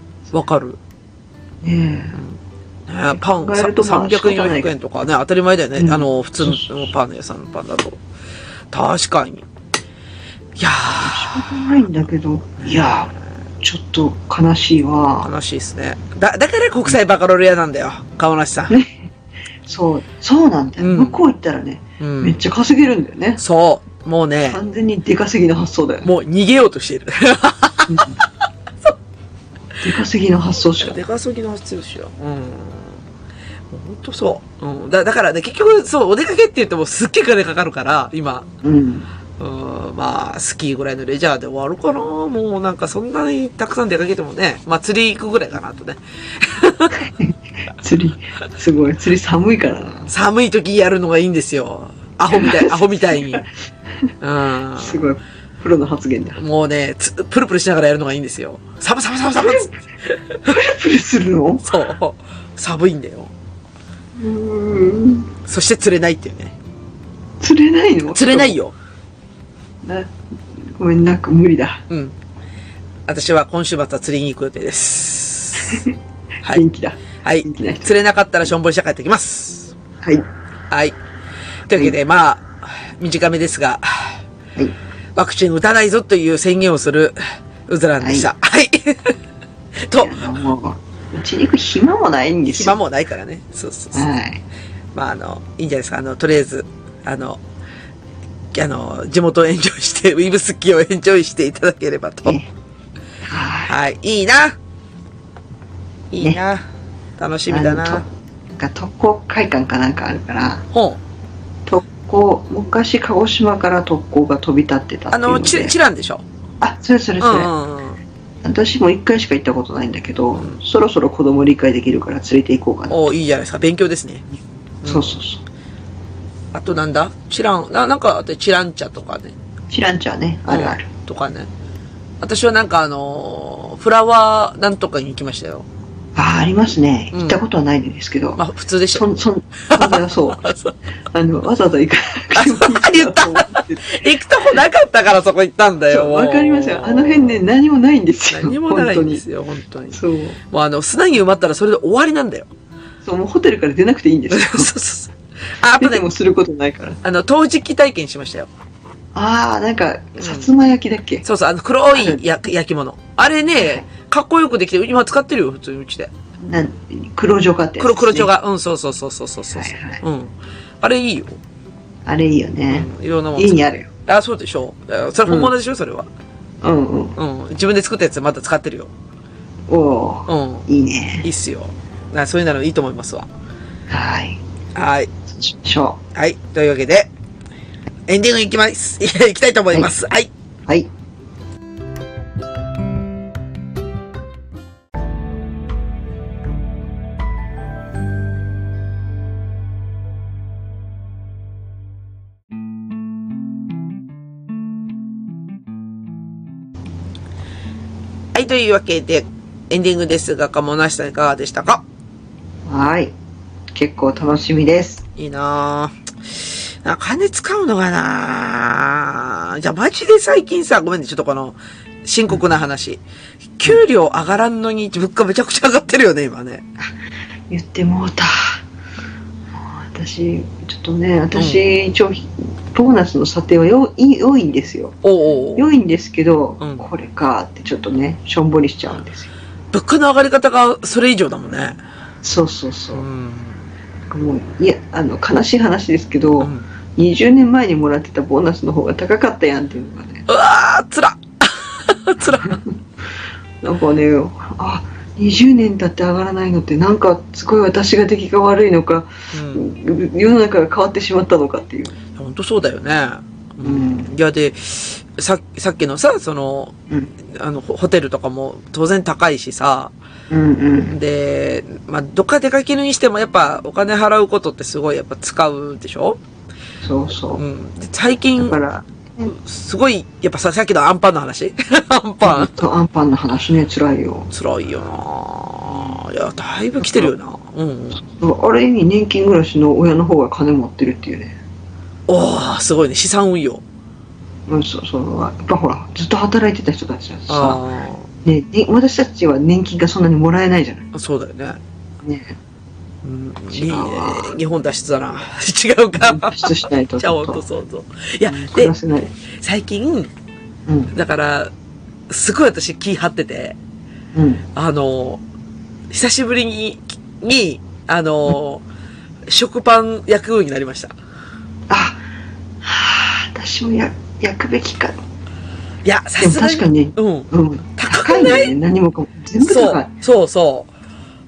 わかる。ねえ。ねパン考えさるとま300あ円、仕方ない400円とかね、当たり前だよね。うんあの、普通のそうそうパンの屋さんのパンだと。確かに。いやないんだけど、いやー、ちょっと悲しいー、わ。悲しいですね。だ、だから国際バカロレアなんだよ。川梨さん。そう、そうなんだよ。うん向こう行ったらね、うめっん。ちゃ稼げるんだよね。そう。もうね、完全に出稼ぎの発想だよね。もう逃げようと している。出稼ぎの発想しかない。出稼ぎの発注しよう。うん。もう本当そう。うん。だ、だからね、結局、そう、お出かけって言ってもすっげえ金かかるから、今。うん。うんまあ、スキーぐらいのレジャーで終わるかな。もうなんかそんなにたくさん出かけてもね、まあ釣り行くぐらいかなとね。釣り、すごい。釣り寒いからな。寒い時やるのがいいんですよ。アホみたい、アホみたいに。うん。すごい。プロの発言だ。 もうね、つプルプルしながらやるのがいいんですよ。寒寒寒寒つってプルするのそう。寒いんだよ。うーん。そして釣れないっていうね。釣れないの釣れないよ。なごめん、なんか無理だ。うん。私は今週末は釣りに行く予定です。はい元。気だ。はい。元気な人釣れなかったらしょんぼり社帰ってきます。はい。はい。というわけで、まあ、短めですが、はい。ワクチン打たないぞという宣言をするうずらんでした。はい。 と、いやもう、うちに行く暇もないんですよ。暇もないからね。そうそうそう。はい。まあ、あの、いいんじゃないですか。あの、とりあえず、あの、あの、地元をエンジョイして、 ウィブスキーをエンジョイしていただければと。ねははい、いいな。いいな。楽しみだあのな。い。なんか特攻会館かなんかあるから、ほう。特攻、昔鹿児島から特攻が飛び立ってたってあいうのの、で。チチランでしょ。あ、それそれうんそれ。うんうん。私も一回しか行ったことないんだけど、そろそろ子供理解できるから連れて行こうかな。おいいじゃないですか。勉強ですね。そうそうそう。あとなんだチラン、ななんかあって、チラン茶とかね。知らんちゃうね。あるある。うんとかね。私はなんかあのーフラワーなんとかに行きましたよ。ああ、ありますね。うん行ったことはないんですけど。まあ、普通でしたそよ。ん、そん、そんな、そう。あの、わざわざ行かなくてもいいなと思ってて。行くとこなかったからそこ行ったんだそよ。うもうわかりますよ。あの辺ね、。何もないんですよ。何もないんですよ、本当本に。当に。そう。もうあの、砂に埋まったらそれで終わりなんだよ。そう、もうホテルから出なくていいんでそすうよ。そうそう。あ、あと出ねてもすることないから。あの、陶磁器体験しましたよ。ああ、なんか、さつま焼きだっけ、そうそう、あの、黒いや焼き物。あれね、かっこよくできて、今使ってるよ、普通にうちで。なん黒女がってやつで黒、すね黒蝶。が。うん、そうそうそうそうそうそう、はいはいうん。あれいいよ。あれいいようね。ん。いろんなもの家にあるよ。あ、そうでしょう。あそれ本物でしょ、それは。うんうん。うん。自分で作ったやつまた使ってるよ。おおー。うん。いいね。いいっすよ。なそういうのいいと思いますわ。はい。はい。そうしましょはい。というわけで、エンディングいきます。 いきたいと思います。はい。う。はい。はい。というわけで、エンディングですが、かもなしさんいかがでしたかはい。結構楽しみです。いいなぁ。なんか金使うのがなぁ。じゃあマジで最近さ、ごめんね、ちょっとこの、深刻な話。給料上がらんのに物価めちゃくちゃ上がってるよね、今ね。言ってもうた。もう私、ちょっとね、私、一応、ボーナスの査定はよい良いんですよ。おうおうおう良いんですけど、うんこれかってちょっとね、しょんぼりしちゃうんですよ。物価の上がり方がそれ以上だもんね。そうそうそうう。ん。もう、いや、あの、悲しい話ですけど、うん20年前にもらってたボーナスの方が高かったやんっていうのがね、うわぁ、つら つらなんかね、あ、20年経って上がらないのって、なんかすごい私が出来が悪いのか、うん。世の中が変わってしまったのかっていう。ほんとそうだよね。う。うんいや、で、さ、さっきのさ、その、うんあの、ホホテルとかも当然高いしさ、うんうん。で、まあ、どっか出かけるにしてもやっぱお金払うことってすごいやっぱ使うでしょそうそうう。ん。で最だ近か、ら、すごい、やっぱさ、さっきのアンパンの話 アンパン。とアンパンの話ね、辛いよ。辛いよなぁいや、だいぶ来てるよなうん。ある意味、年金暮らしの親の方が金持ってるっていうね。おー、すごいね。資産運用。うん、そうそう。やっぱほら、ずっと働いてた人たちはさ、あね、ね私たちは年金がそんなにもらえないじゃない。あ。 そうだよね。 ね。うん。いい違ねうわ。日本脱出だな。 違う か。出しないとじちゃあ、ほょっんととそうそう。いや、暮でら、せない。最近、うん。だから、すごい私気張ってて、うん。あの、久しぶりに、に、あの、食パン焼くようになりました。あ、はあ、私もや焼くべきか。いや、でさもすが確かにね、うん。うん。高高くいよないね、何もかも。全部そ。、高いうそうそ